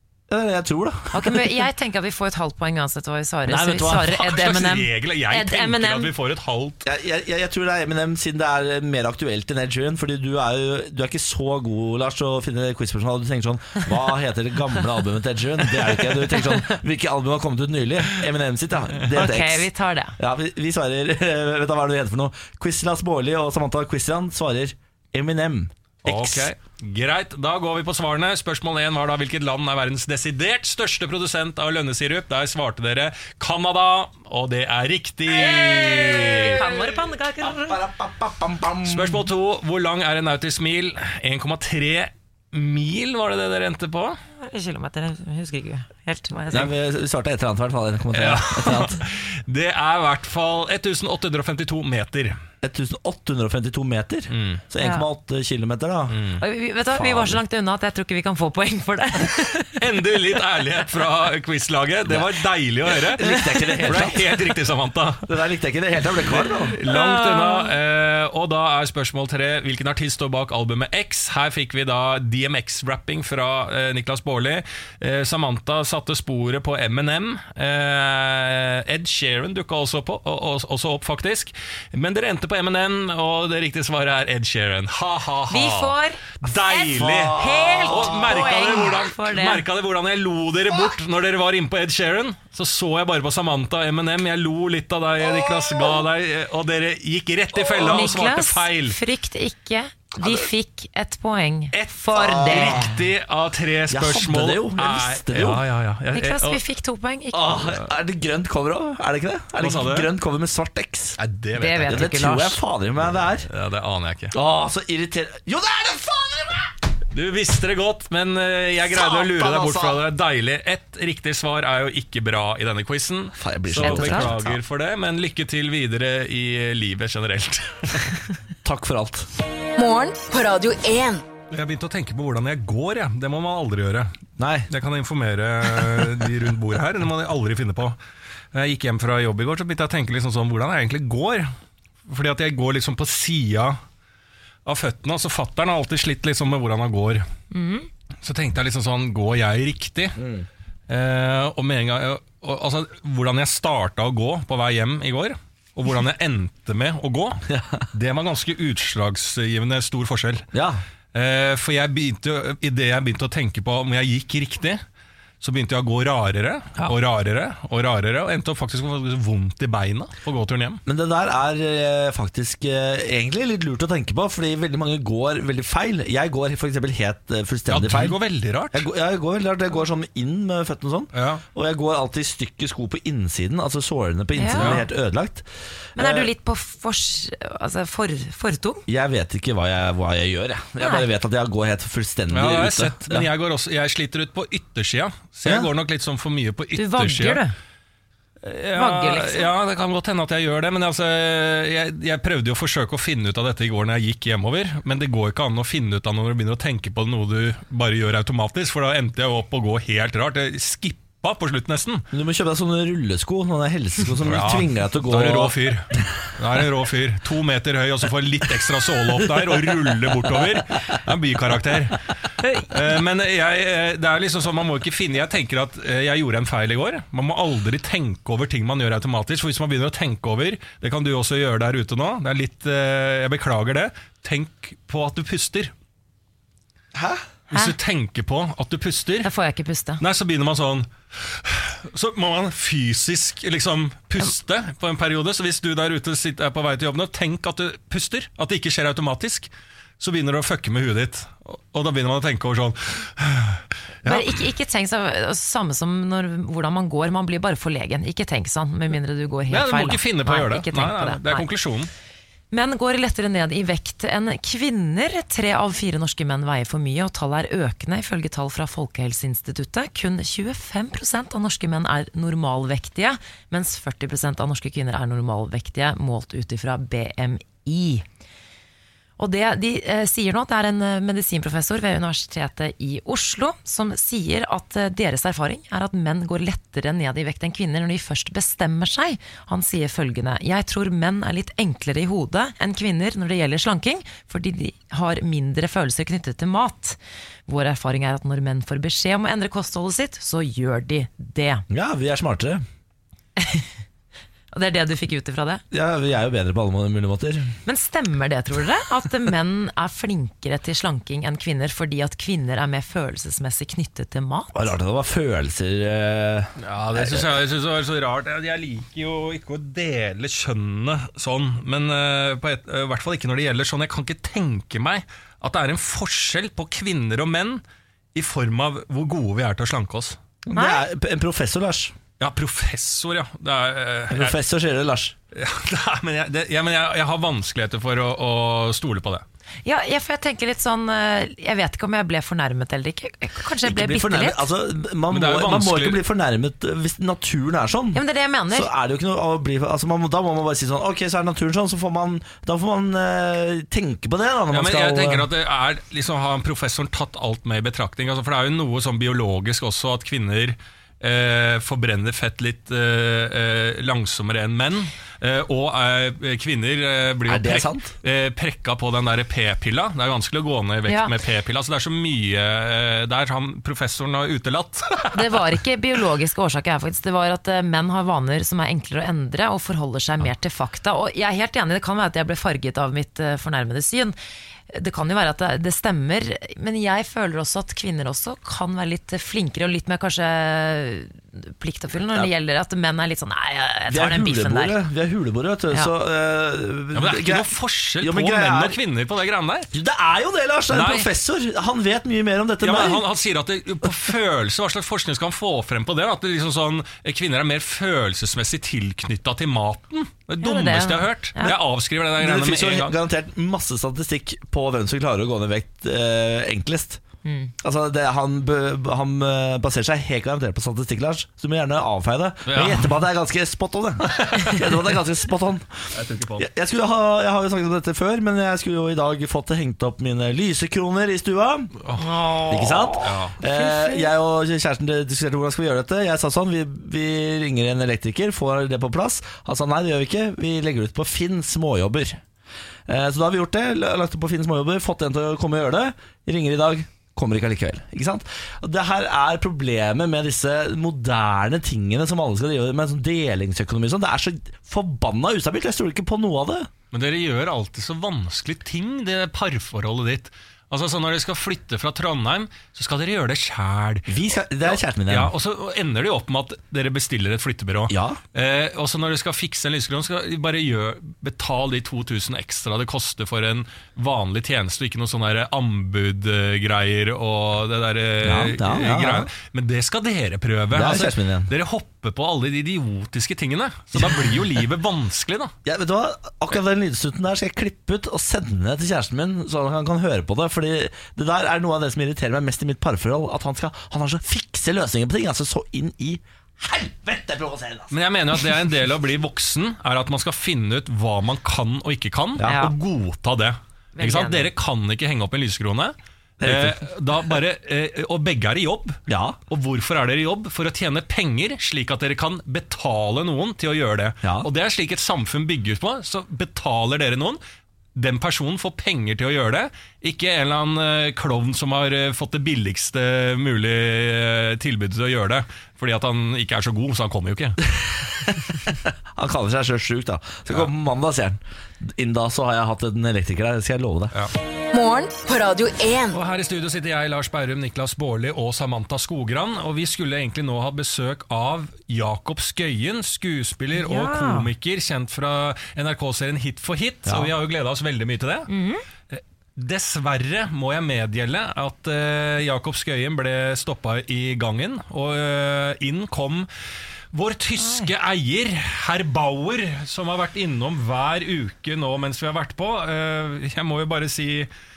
Ja, det er det jeg tror, da. Okay, men Jeg tenker at vi får et halvt poeng uansett hva vi svarer. Nei, så vi hva? svarer Ed Eminem. Jeg Ed tenker Eminem. at vi får et halvt Jeg, jeg, jeg, jeg tror det er Eminem siden det er mer aktuelt enn Ed Sheeran. Fordi du er jo du er ikke så god Lars til å finne quizspørsmål. Du tenker sånn Hva heter det gamle albumet til Ed Sheeran? Det er det ikke. Du tenker sånn Hvilke album har kommet ut nylig? Eminem sitt, ja. DTX. Okay, Ok, vi tar det. Ja, vi, vi svarer Vet du hva er det du heter for noe? Quizlas Baarli og Samantha Quizran svarer Eminem. X. Ok, Greit, da går vi på svarene. Spørsmål 1 var da hvilket land er verdens desidert største produsent av lønnesirup. Der svarte dere Canada, og det er riktig. Kan våre pannekaker. Spørsmål 2. Hvor lang er en nautisk mil? 1,3 mil, var det det dere endte på? Kilometer, jeg husker ikke helt hva jeg Nei, sa. vi vi svarte et eller annet, i hvert fall. Ja. Det er i hvert fall 1852 meter. 1852 meter. Mm. Så 1,8 kilometer, da. Mm. vi, vet du, vi var så langt unna at jeg tror ikke vi kan få poeng for det. Endelig litt ærlighet fra quizlaget. Det var deilig å høre. Det likte jeg ikke det hele det er helt riktig, Samantha. Det der likte jeg ikke det hele tatt. Jeg ble kvalm. Langt unna. Eh, og da er spørsmål tre hvilken artist står bak albumet X. Her fikk vi da DMX-rapping fra eh, Niklas Baarli. Eh, Samantha satte sporet på M&M. Eh, Ed Sheeran dukka også, på, og, og, også opp, faktisk. Men dere endte på Eminem, og det riktige svaret er Ed Sheeran. Ha-ha-ha. Vi får Deilig! helt Og merka dere, hvordan, for det. merka dere hvordan jeg lo dere bort når dere var inne på Ed Sheeran? Så så jeg bare på Samantha og MNM. Jeg lo litt av deg, Niklas. Ga deg, og dere gikk rett i fella og svarte feil. Niklas, frykt ikke. Vi fikk ett poeng Et for det. riktig av tre spørsmål hadde spørsmål. det jo, jeg visste det jo. Ja, ja, ja. Jeg- Niklas, vi fikk to poeng. Ikke. Åh, er det grønt cover òg? Er det ikke det? Er det Hva sa ikke du? grønt cover med svart X? Nei, det vet Det jeg vet ikke. Det tror jeg fader i meg det er. Ja, det aner jeg ikke. Å, så irriterende Jo, det er det fader i meg! Du visste det godt, men eh, jeg greide å lure deg bort fra altså. det. Deilig. Ett riktig svar er jo ikke bra i denne quizen, så så beklager for det. Men lykke til videre i livet generelt. Takk for alt. Morgen på Radio 1. Jeg har begynt å tenke på hvordan jeg går. Jeg. Det må man aldri gjøre. Nei. Jeg kan informere de rundt bordet her. Det må de aldri finne på. Jeg gikk hjem fra jobb i går, så begynte jeg å tenke liksom sånn, hvordan jeg egentlig går. Fordi at jeg går liksom på sida av føttene. Altså Fattern har alltid slitt liksom med hvordan han går. Så tenkte jeg liksom sånn, går jeg riktig? Eh, og med en gang og, Altså Hvordan jeg starta å gå på vei hjem i går, og hvordan jeg endte med å gå, det var ganske utslagsgivende stor forskjell. Ja. Eh, for jeg begynte, i det jeg begynte å tenke på om jeg gikk riktig, så begynte jeg å gå rarere og rarere og rarere, og endte opp faktisk å få vondt i beina på gåturen hjem. Men det der er eh, faktisk eh, egentlig litt lurt å tenke på, fordi veldig mange går veldig feil. Jeg går f.eks. helt eh, Ja, fullstendig feil. går veldig rart. Jeg går, jeg går veldig rart, jeg går sånn inn med føttene sånn. Ja. Og jeg går alltid i stykker sko på innsiden, altså sårene på innsiden Ja. blir helt ødelagt. Men er du litt på fors, altså for, fortung? Jeg vet ikke hva jeg, hva jeg gjør, jeg. Jeg Nei. bare vet at jeg går helt fullstendig Ja, jeg ute. sett, men Ja. jeg, går også, jeg sliter ut på yttersida, så jeg Ja. går nok litt sånn for mye på yttersida. du. Ja, Vagger, liksom. ja, det kan godt hende at jeg gjør det. Men altså, jeg, jeg prøvde jo å forsøke å finne ut av dette i går når jeg gikk hjemover. Men det går ikke an å finne ut av når du begynner å tenke på noe du bare gjør automatisk. For da endte jeg opp å gå helt rart. Jeg skippa hoppa på slutten, nesten. Men Du må kjøpe deg sånne rullesko, noen helsesko som Ja, tvinger deg til å gå Da er det rå fyr. Da er du en rå fyr. To meter høy, og så får litt ekstra såle opp der og rulle bortover. Det er en bykarakter. Eh, Men jeg, eh, det er liksom sånn, man må ikke finne Jeg tenker at eh, jeg gjorde en feil i går. Man må aldri tenke over ting man gjør automatisk. For hvis man begynner å tenke over, det kan du også gjøre der ute nå, det er litt, jeg beklager det, tenk på at du puster. Hæ? Hvis du tenker på at du puster Da får jeg ikke puste. Nei, så begynner man sånn Så må man fysisk liksom puste på en periode. Så hvis du der ute sitter, er på vei til jobben og tenk at du puster, at det ikke skjer automatisk, så begynner du å fucke med huet ditt. Og, og da begynner man å tenke over sånn Bare ikke, ikke tenk så, Samme som når, hvordan man går, man blir bare forlegen. Ikke tenk sånn, med mindre du går helt Nei, du må feil. da. ikke finne på å gjøre det. Ikke Nei, tenk nei, på nei, det. det er Nei. konklusjonen. Menn går lettere ned i vekt enn kvinner. Tre av fire norske menn veier for mye, og tallet er økende ifølge tall fra Folkehelseinstituttet. Kun 25% av norske menn er normalvektige, mens 40% av norske kvinner er normalvektige, målt ut ifra BMI. Og det de eh, sier nå, det er en eh, medisinprofessor ved Universitetet i Oslo som sier at eh, deres erfaring er at menn går lettere ned i vekt enn kvinner når de først bestemmer seg. Han sier følgende Jeg tror menn er litt enklere i hodet enn kvinner når det gjelder slanking, fordi de har mindre følelser knyttet til mat. Vår erfaring er at når menn får beskjed om å endre kostholdet sitt, så gjør de det. Ja, vi er smartere. Og det er det du fikk ut ifra det? Ja, Vi er jo bedre på alle mulige måter. Men stemmer det, tror dere? At menn er flinkere til slanking enn kvinner fordi at kvinner er mer følelsesmessig knyttet til mat? Det var rart at det var følelser eh, Ja, det syns jeg, jeg synes det var så rart. Jeg- Jeg liker jo ikke å dele kjønnene sånn, men eh, på et, eh, i hvert fall ikke når det gjelder sånn. Jeg kan ikke tenke meg at det er en forskjell på kvinner og menn i form av hvor gode vi er til å slanke oss. Det er en professor, Lars. Ja, professor, ja. Det er, eh, jeg, professor sier det, Lars. ja, det er, men jeg, det, ja, men jeg, jeg har vanskeligheter for å, å stole på det. Ja, jeg, for jeg tenker litt sånn eh, Jeg vet ikke om jeg ble fornærmet eller ikke. Kanskje jeg ble Ikke bli bitte fornærmet. litt? Altså, man, Men må, det er jo man må ikke bli fornærmet hvis naturen er sånn. Ja, men det er det jeg mener. Så er det jo ikke noe å bli altså man, må- Da må man bare si sånn Ok, så er naturen sånn, så får man, da får man eh, tenke på det. Da, når Ja, man men skal, jeg tenker at det er liksom Har professoren tatt alt med i betraktning? Altså, for det er jo noe sånn biologisk også at kvinner eh, forbrenner fett litt eh, eh, langsommere enn menn. Eh, og eh, kvinner eh, blir jo Er det prek- sant? eh, prekka på den der p-pilla. Det er vanskelig å gå ned i vekt Ja. med p-pilla. Så det er så mye der han professoren har utelatt. Det var ikke biologiske årsaker her, faktisk. Det var at eh, menn har vaner som er enklere å endre, og forholder seg mer til fakta. Og jeg er helt enig, det kan være at jeg ble farget av mitt eh, fornærmede syn. Det kan jo være at det, det stemmer, men jeg føler også at kvinner også kan være litt flinkere og litt mer kanskje pliktoppfyllende når det gjelder at menn er litt sånn Nei, jeg vi tar er den biffen der. huleboere, vi er huleboere, vet du. Ja. Så, uh, Ja, men det er ikke noe forskjell ja, på menn er- og kvinner på det greiene der. Det er jo det, Lars! Det er en professor. Han vet mye mer om dette enn meg. han, han sier at det, på følelse, Hva slags forskning skal han få frem på det? At det liksom sånn, Kvinner er mer følelsesmessig tilknytta til maten. Det det Ja, det det. dummeste jeg har hørt. Ja. Jeg avskriver det der det greiene med en gang. garantert masse statistikk på hvem som klarer å gå ned i vekt eh, enklest. Altså det, han, han eh, baserer seg helt garantert på statistikk, Lars. Så du må gjerne avfeie det. Men jeg Ja. gjetter på at det er ganske spot on. Jeg er ganske spot on Jeg jeg, jeg, ha, jeg har jo snakket om dette før, men jeg skulle jo i dag fått hengt opp mine lysekroner i stua. Ikke sant? Ja. Eh, jeg og kjæresten diskuterte hvordan skal vi gjøre dette. Jeg sa sånn, vi, vi ringer en elektriker, får det på plass. Han sa nei, det gjør vi ikke. Vi legger det ut på Finn småjobber. Eh, så da har vi gjort det. Lagt det på Finn småjobber, fått en til å komme og gjøre det. Ringer i dag. Kommer ikke allikevel. Ikke sant? Det her er problemet med disse moderne tingene som alle skal gjøre med, sånn delingsøkonomi sånn. Det er så forbanna ustabilt. Jeg stoler ikke på noe av det. Men dere gjør alltid så vanskelige ting, det parforholdet ditt. Altså så Når dere skal flytte fra Trondheim, så skal dere gjøre det sjæl. Vi det er kjæresten min Ja, og så ender det jo opp med at dere bestiller et flyttebyrå. Ja. Eh, og så når dere skal fikse en lysekrone, skal dere bare gjør, betal de 2000 ekstra det koster for en vanlig tjeneste, og ikke noe sånn anbudgreier og det der eh, Ja, ja, ja, ja. Men det skal dere prøve. Det er Altså, kjæresten min igjen. dere hopper på alle de idiotiske tingene. Så da blir jo livet vanskelig, da. Ja, vet du hva? Akkurat den lydstutten der skal jeg klippe ut og sende til kjæresten min, så han kan høre på det. Fordi det der er noe av det som irriterer meg mest i mitt parforhold. At han, skal, han har så fikse løsninger på ting. Altså så inn i helvete provoserende. Altså. Men jeg mener at det er en del av å bli voksen, er at man skal finne ut hva man kan og ikke kan, Ja. og godta det. Ikke sant? Dere kan ikke henge opp en lysekrone. Eh, da bare, eh, og begge er i jobb. Ja. Og hvorfor er dere i jobb? For å tjene penger, slik at dere kan betale noen til å gjøre det. Ja. Og det er slik et samfunn bygges på. Så betaler dere noen. Den personen får penger til å gjøre det. Ikke en eller annen eh, klovn som har fått det billigste mulige tilbudet til å gjøre det. Fordi at han ikke er så god, så han kommer jo ikke. Han kaller seg sjøl sjuk, da. Så kommer på mandag, sier han. Innen da så har jeg hatt en elektriker der, det skal jeg love deg. Morgen på Radio 1. Og her i studio sitter jeg, Lars Bærum, Niklas Baarli og Samantha Skogran. Og vi skulle egentlig nå ha besøk av Jakob Skøyen, skuespiller og komiker, kjent fra NRK-serien Hit for hit. Ja. Og vi har jo gleda oss veldig mye til det. Eh, Dessverre må jeg medgjelde at uh, Jakob Skøyen ble stoppa i gangen, og uh, inn kom vår tyske eier, herr Bauer, som har vært innom hver uke nå mens vi har vært på. Eh, jeg må jo bare si